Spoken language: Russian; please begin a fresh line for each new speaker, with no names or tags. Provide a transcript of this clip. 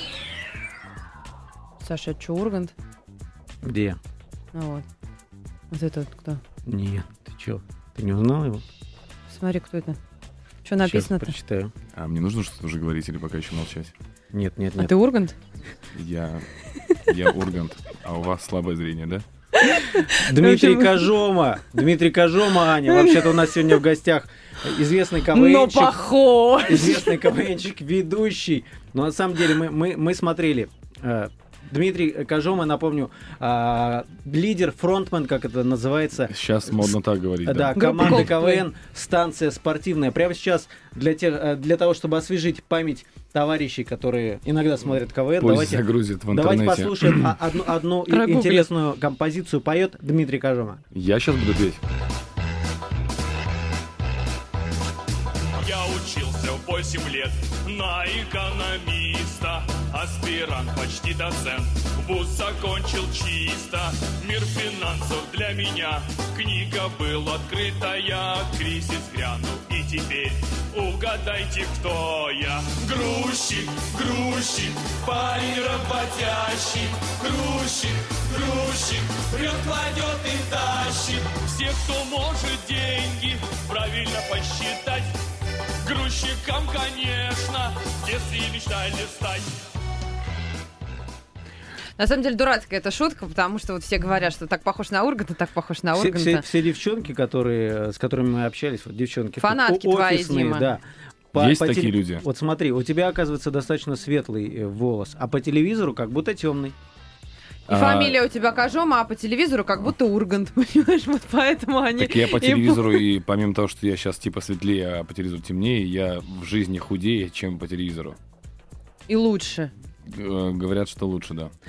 Саша, это что, Ургант?
Где?
Ну вот. Вот это вот кто?
Нет, ты чё? Ты не узнал его?
Смотри, кто это. Что
Сейчас
написано-то?
прочитаю.
А мне нужно что-то уже говорить или пока еще молчать?
Нет, нет,
А
нет.
ты Ургант?
Я... Я Ургант, а у вас слабое зрение, да?
Дмитрий
Это вы-
Кожома! Дмитрий Кожома, Аня. Вообще-то у нас сегодня в гостях известный
Но
КВНчик.
похож!
Известный КВНчик, ведущий. Но на самом деле мы, мы, мы смотрели... э, Дмитрий Кожома, напомню, а, лидер, фронтмен, как это называется,
Сейчас модно так говорить,
Да,
да?
Группа
команда
Coldplay.
КВН, станция спортивная. Прямо сейчас для, тех, э, для того, чтобы освежить память товарищей, которые иногда смотрят КВН,
Пусть
давайте,
загрузит в
давайте
интернете.
послушаем а- одну, одну и-
Прогугли.
интересную композицию. Поет Дмитрий Кожома.
Я сейчас буду петь.
Я учился 8 лет на экономиста Аспирант, почти доцент, вуз закончил чисто Мир финансов для меня, книга был открытая Кризис грянул и теперь угадайте, кто я Грузчик, грузчик, парень работящий Грузчик, грузчик, врет, кладет и тащит Все, кто может деньги правильно посчитать Грузчикам, конечно, если мечтали стать.
На самом деле дурацкая эта шутка, потому что вот все говорят, что так похож на Урганта, так похож на
Все,
Урганта.
все- все девчонки, которые, э, с которыми мы общались, вот девчонки.
Фанатки
о-
твои,
офисные,
Дима.
Да.
Есть такие люди?
Вот смотри, у тебя оказывается достаточно светлый э, волос, а по телевизору как будто темный.
И
А,
фамилия у тебя Кожома, а по телевизору как будто Ургант, понимаешь? Вот поэтому они...
А, Так я по
и-
телевизору, и помимо того, что я сейчас типа светлее, а по телевизору темнее, я в жизни худее, чем по телевизору.
И лучше.
Г- Говорят, что лучше, да.